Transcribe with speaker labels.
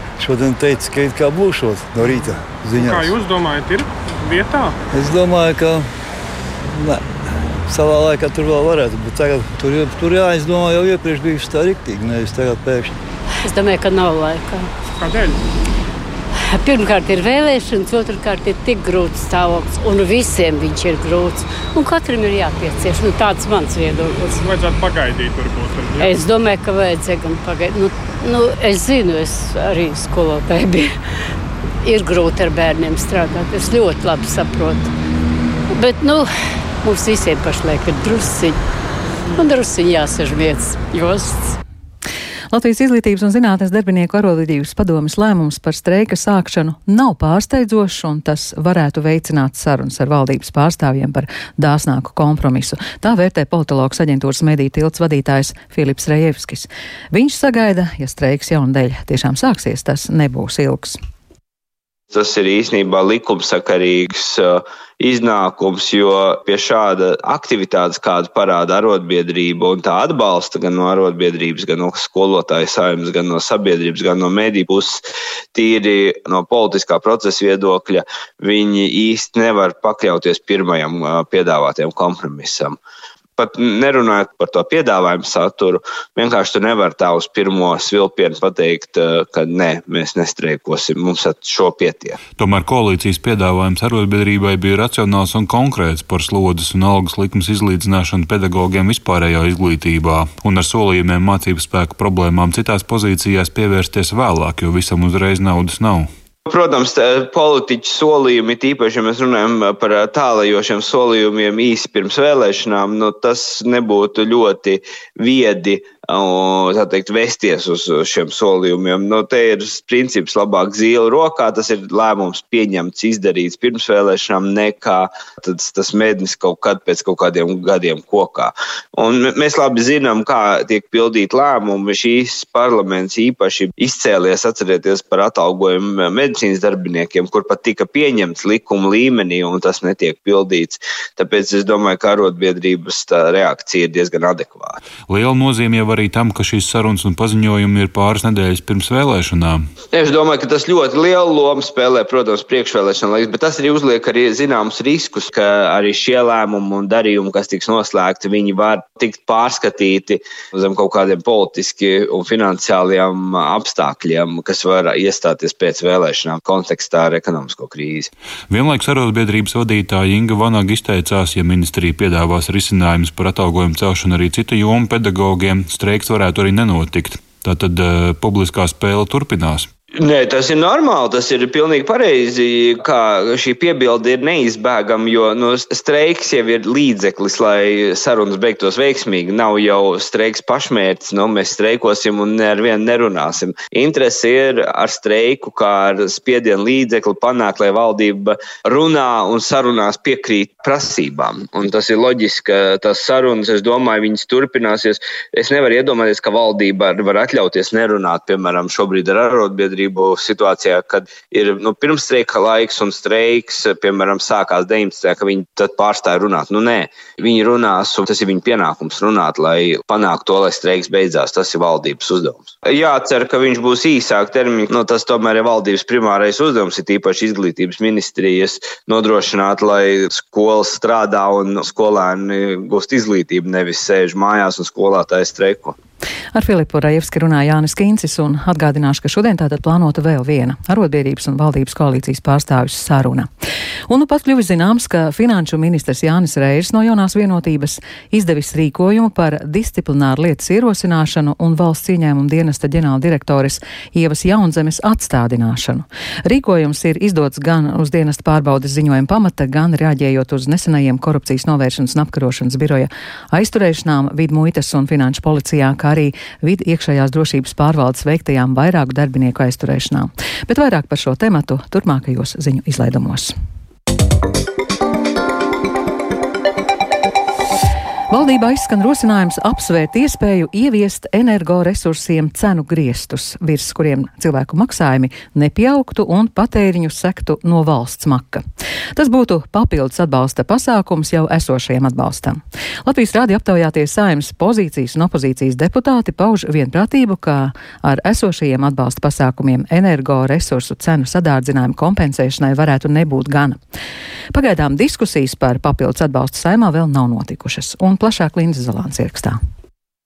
Speaker 1: Šodien teica, ka it kā būšot no rīta ziņās.
Speaker 2: Kā jūs domājat, ir vietā?
Speaker 1: Es domāju, ka ne. Savā laikā tur vēl varētu būt. Tagad, tur, tur jāizdomā jau iepriekš bijusi tā rīktīgi, nevis tagad pēkšņi.
Speaker 3: Es domāju, ka nav laika.
Speaker 2: Kādēļ?
Speaker 3: Pirmkārt, ir vēlēšanas, otrkārt, ir tik grūts stāvoklis, un visiem viņš ir grūts. Un katram ir jāpiecieš. Nu, tāds ir mans viedoklis.
Speaker 2: Vajadzētu pagaidīt, varbūt. Ja?
Speaker 3: Es domāju, ka vajadzēja gan pagaidīt. Nu, nu, es zinu, es arī skolotāji biju. Ir grūti ar bērniem strādāt. Es ļoti labi saprotu. Bet nu, mums visiem pašlaik ir drusciņi. Un drusciņi jāsaž vietas josts.
Speaker 4: Latvijas izglītības un zinātnes darbinieku arotbiedrības padomas lēmums par streika sākšanu nav pārsteidzošs, un tas varētu veicināt sarunas ar valdības pārstāvjiem par dāsnāku kompromisu. Tā vērtē politologs aģentūras mediju tilts vadītājs Filips Rejevskis. Viņš sagaida, ja streiks jaundēļ tiešām sāksies, tas nebūs ilgs.
Speaker 5: Tas ir īstenībā likumsakarīgs uh, iznākums, jo pie šāda aktivitātes, kādu parāda arotbiedrība un tā atbalsta gan no arotbiedrības, gan no skolotāju saimnes, gan no sabiedrības, gan no mediju puses, tīri no politiskā procesa viedokļa, viņi īsti nevar pakļauties pirmajam uh, piedāvātajam kompromisam. Pat nerunājot par to piedāvājumu saturu, vienkārši tu nevari tā uz pirmo svilpienu pateikt, eh, ka nē, mēs nestreikosim, mums ar šo pietiek.
Speaker 6: Tomēr koalīcijas piedāvājums arotbiedrībai bija racionāls un konkrēts par slodzes un algas likmes izlīdzināšanu pedagogiem vispārējā izglītībā un ar solījumiem mācību spēku problēmām citās pozīcijās pievērsties vēlāk, jo visam uzreiz naudas nav.
Speaker 5: Protams, politiķu solījumi, tīpaši, ja mēs runājam par tālajošiem solījumiem īsi pirms vēlēšanām, nu, tas nebūtu ļoti viedi tā teikt, vesties uz šiem solījumiem. Nu, te ir princips labāk zīle rokā, tas ir lēmums pieņemts, izdarīts pirms vēlēšanām, nekā tas, tas mēdnis kaut kad pēc kaut kādiem gadiem kokā. Un mēs labi zinām, kā tiek pildīt lēmumi. Šīs parlaments īpaši izcēlies, atcerieties par atalgojumu medicīnas darbiniekiem, kur pat tika pieņemts likuma līmenī, un tas netiek pildīts. Tāpēc es domāju, ka arotbiedrības reakcija ir diezgan adekvāta.
Speaker 6: Liela nozīme jau arī tam, ka šīs sarunas un paziņojumi ir pāris nedēļas pirms vēlēšanām?
Speaker 5: Es domāju, ka tas ļoti lielu lomu spēlē, protams, priekšvēlēšana laiks, bet tas arī uzliek arī zināmus riskus, ka arī šie lēmumi un darījumi, kas tiks noslēgti, viņi var tikt pārskatīti zem kaut kādiem politiski un finansiāliem apstākļiem, kas var iestāties pēc vēlēšanām kontekstā ar ekonomisko krīzi.
Speaker 6: Vienlaikus arotbiedrības vadītāja Inga Vanaga izteicās, ja ministrija piedāvās risinājumus par atalgojumu celšanu arī citu jomu pedagogiem, streiks varētu arī nenotikt. Tātad uh, publiskā spēle turpinās.
Speaker 5: Nē, tas ir normāli, tas ir pilnīgi pareizi, ka šī piebilde ir neizbēgama, jo nu, streiks jau ir līdzeklis, lai sarunas beigtos veiksmīgi. Nav jau streiks pašmērķis, nu, mēs streikosim un ar vienu nerunāsim. Interese ir ar streiku, kā ar spiedienu līdzekli panākt, lai valdība runā un sarunās piekrīt prasībām. Un tas ir loģiski, ka tas sarunas, es domāju, viņas turpināsies. Es nevaru iedomāties, ka valdība var atļauties nerunāt, piemēram, šobrīd ar arotbiedrību arotbiedrību situācijā, kad ir nu, pirmstreika laiks un streiks, piemēram, sākās 19. ka viņi tad pārstāja runāt. Nu, nē, viņi runās, un tas ir viņu pienākums runāt, lai panāktu to, lai streiks beidzās. Tas ir valdības uzdevums. Jācer, ka viņš būs īsāk termiņš. Nu, tas tomēr ir valdības primārais uzdevums, ir īpaši izglītības ministrijas nodrošināt, lai skolas strādā un skolēni gūst izglītību, nevis sēž mājās un skolētāji streiko.
Speaker 4: Ar Filipu Rajevski runāja Jānis Kīncis un atgādināšu, ka šodien tātad plānota vēl viena arotbiedrības un valdības koalīcijas pārstāvis saruna. Un nu pat kļuvis zināms, ka finanšu ministrs Jānis Reirs no jaunās vienotības izdevis rīkojumu par disciplināru lietas ierosināšanu un valsts ieņēmumu dienesta ģenerāldirektoris Ievas Jaunzemes atstādināšanu. Rīkojums ir izdots gan uz dienesta pārbaudes ziņojuma pamata, gan reaģējot uz nesenajiem korupcijas novēršanas un apkarošanas biroja aizturēšanām vidmuitas un finanšu policijā, kā arī vidi iekšējās drošības pārvaldes veiktajām vairāku darbinieku aizturēšanām. Bet vairāk par šo tematu turpmākajos ziņu izlaidumos. Valdībā izskan rosinājums apsvērt iespēju ieviest energoresursiem cenu griestus, virs kuriem cilvēku maksājumi nepieaugtu un patēriņu sektu no valsts maka. Tas būtu papildus atbalsta pasākums jau esošajam atbalstam. Latvijas rādi aptaujāties saimnes pozīcijas un opozīcijas deputāti pauž vienprātību, ka ar esošajiem atbalsta pasākumiem energoresursu cenu sadārdzinājumu kompensēšanai varētu nebūt gana. Pagaidām diskusijas par papildus atbalstu saimā vēl nav notikušas. Un plašāk Lindas Zalāns ierakstā.